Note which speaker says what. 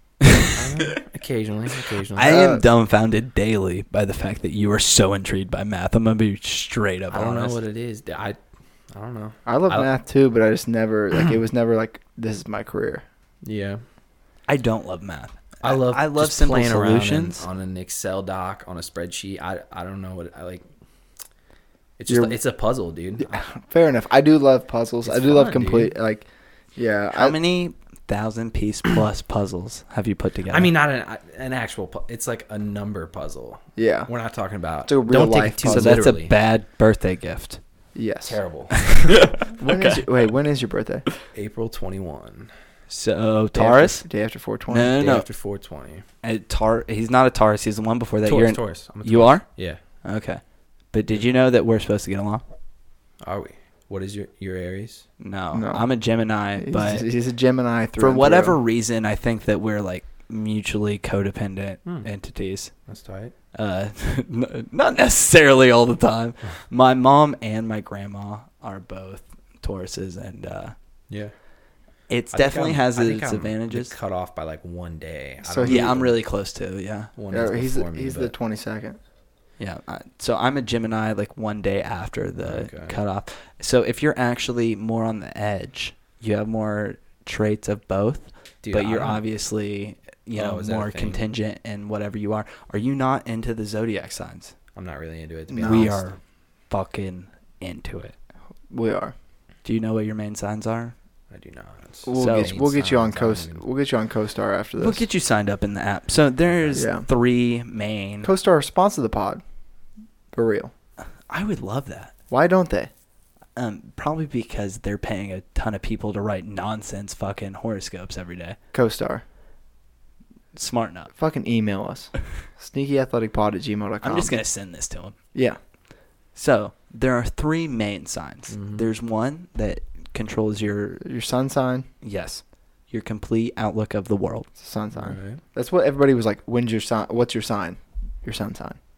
Speaker 1: Uh, occasionally, occasionally.
Speaker 2: I
Speaker 1: I,
Speaker 2: am dumbfounded daily by the fact that you are so intrigued by math. I'm gonna be straight up
Speaker 1: don't know
Speaker 2: honest.
Speaker 1: what it is. I I don't know.
Speaker 3: I love
Speaker 1: I-
Speaker 3: math too, but I just never like it was never like this is my career.
Speaker 1: Yeah.
Speaker 2: I don't love math.
Speaker 1: I love
Speaker 2: I love
Speaker 1: just
Speaker 2: simple
Speaker 1: playing around in-
Speaker 2: solutions.
Speaker 1: on an Excel doc on a spreadsheet. I I don't know what I like. It's just
Speaker 3: You're-
Speaker 1: like- it's a puzzle, dude.
Speaker 3: Fair enough. I do love puzzles. I
Speaker 1: It's
Speaker 3: do love
Speaker 1: fun,
Speaker 3: complete like yeah.
Speaker 2: How
Speaker 3: I,
Speaker 2: many thousand piece plus puzzles have you put together?
Speaker 1: I mean, not an an actual. Pu- it's like a number puzzle.
Speaker 3: yeah.
Speaker 1: We're not talking about.
Speaker 3: It's a real
Speaker 1: don't take
Speaker 3: life
Speaker 1: it too
Speaker 2: so
Speaker 3: puzzle.
Speaker 2: that's a
Speaker 1: literally.
Speaker 2: bad birthday gift.
Speaker 3: Yes.
Speaker 1: terrible.
Speaker 3: When is your, wait, when is your birthday?
Speaker 1: April twenty one,
Speaker 2: So
Speaker 3: Day after-
Speaker 2: Taurus.
Speaker 3: Day after 420.
Speaker 2: No,
Speaker 1: day
Speaker 2: no, no.
Speaker 1: after four twenty.
Speaker 2: Uh, Tar- he's not a Taurus. He's the one before that. You're
Speaker 1: Taurus,
Speaker 2: an-
Speaker 1: Taurus. I'm a
Speaker 2: you
Speaker 1: Taurus.
Speaker 2: are
Speaker 1: Yeah.
Speaker 2: okay. But did you know that we're supposed to get along?
Speaker 1: Are we? What is your your Aries?
Speaker 2: No,
Speaker 3: No.
Speaker 2: I'm a Gemini,
Speaker 3: He's-
Speaker 2: but
Speaker 3: he's, a Gemini through
Speaker 2: for
Speaker 3: and
Speaker 2: whatever
Speaker 3: through.
Speaker 2: reason, I think that we're like mutually codependent
Speaker 1: Hmm.
Speaker 2: entities.
Speaker 1: That's tight.
Speaker 2: uh, n- not necessarily all the time. My mom and my grandma are both Tauruses, and uh,
Speaker 1: Yeah.
Speaker 2: it
Speaker 1: I think
Speaker 2: definitely
Speaker 1: I'm-
Speaker 2: has
Speaker 1: I think
Speaker 2: its
Speaker 1: I'm
Speaker 2: advantages.
Speaker 1: Cut off by like one day. I
Speaker 3: So
Speaker 1: don't
Speaker 3: he-
Speaker 1: know
Speaker 2: Yeah, I'm
Speaker 1: if
Speaker 2: really close to. Yeah,
Speaker 1: One
Speaker 3: Yeah,
Speaker 1: is
Speaker 3: he's
Speaker 1: before
Speaker 3: the,
Speaker 1: me,
Speaker 3: he's the
Speaker 1: but-
Speaker 3: 22nd.
Speaker 2: yeah. I- So I'm a Gemini, like one day after the
Speaker 1: Okay.
Speaker 2: cutoff. So if you're actually more on the edge, you have more traits of both,
Speaker 1: Dude,
Speaker 2: but
Speaker 1: I
Speaker 2: you're
Speaker 1: don't-
Speaker 2: obviously you
Speaker 1: Oh,
Speaker 2: know
Speaker 1: is that a
Speaker 2: more
Speaker 1: thing?
Speaker 2: contingent in whatever you are. Are you not into the zodiac signs?
Speaker 1: I'm not really into it. To be
Speaker 3: No.
Speaker 1: honest.
Speaker 2: We are fucking into it.
Speaker 3: We are.
Speaker 2: Do you know what your main signs are?
Speaker 1: I do not.
Speaker 3: We'll,
Speaker 2: So-
Speaker 3: get, we'll get you on
Speaker 1: Signs, I don't
Speaker 3: Coast.
Speaker 1: even-
Speaker 3: We'll get you on CoStar after this.
Speaker 2: We'll get you signed up in the app. So there's
Speaker 3: Yeah.
Speaker 2: three main.
Speaker 3: CoStar sponsor the pod. For real.
Speaker 2: I would love that.
Speaker 3: Why don't they?
Speaker 2: Um, probably because they're paying a ton of people to write nonsense fucking horoscopes every day.
Speaker 3: CoStar.
Speaker 2: Smart enough.
Speaker 3: Fucking email us. Sneakyathleticpod at gmail.com.
Speaker 2: I'm just gonna send this to them.
Speaker 3: Yeah.
Speaker 2: So there are three main signs.
Speaker 3: Mm-hmm.
Speaker 1: Mhm.
Speaker 2: There's one that controls your
Speaker 3: Your sun sign.
Speaker 2: yes, your complete outlook of the world,
Speaker 3: It's a sun sign.
Speaker 1: Alright.
Speaker 3: That's what everybody was like. When's your sign? What's your sign? Your sun sign.